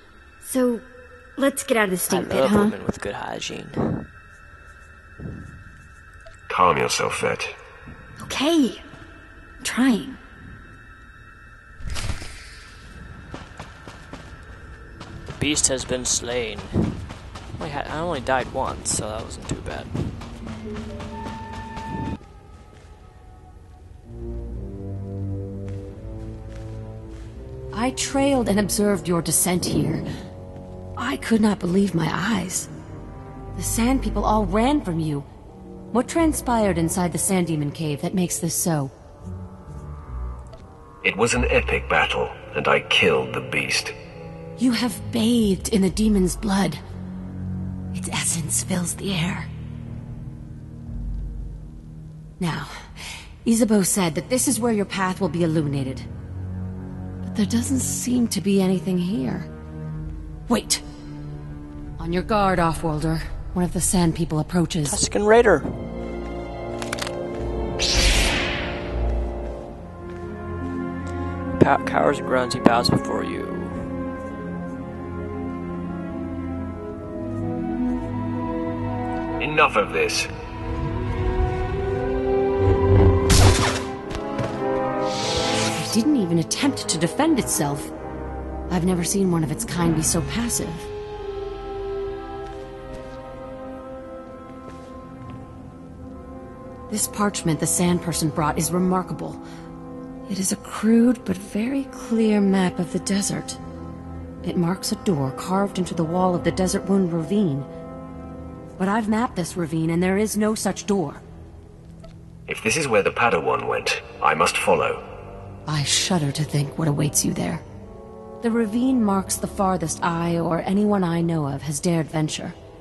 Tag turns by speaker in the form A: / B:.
A: So, let's get out of the
B: I
A: stink pit,
B: love
A: huh?
B: women with good hygiene.
C: Calm yourself, Vette.
A: Okay. I'm trying.
B: Beast has been slain. I, only died once, so that wasn't too bad.
D: I trailed and observed your descent here. I could not believe my eyes. The Sand People all ran from you. What transpired inside the Sand Demon Cave that makes this so?
C: It was an epic battle, and I killed the beast.
D: You have bathed in the demon's blood. Its essence fills the air. Now, Isabeau said that this is where your path will be illuminated. But there doesn't seem to be anything here. Wait! On your guard, Offworlder. One of the Sand People approaches.
B: Tusken Raider. Cowers and groans, he bows before you.
C: Enough of this.
D: It didn't even attempt to defend itself. I've never seen one of its kind be so passive. This parchment the Sand Person brought is remarkable. It is a crude but very clear map of the desert. It marks a door carved into the wall of the Desert Wound Ravine. But I've mapped this ravine and there is no such door.
C: If this is where the Padawan went, I must follow.
D: I shudder to think what awaits you there. The ravine marks the farthest I or anyone I know of has dared venture.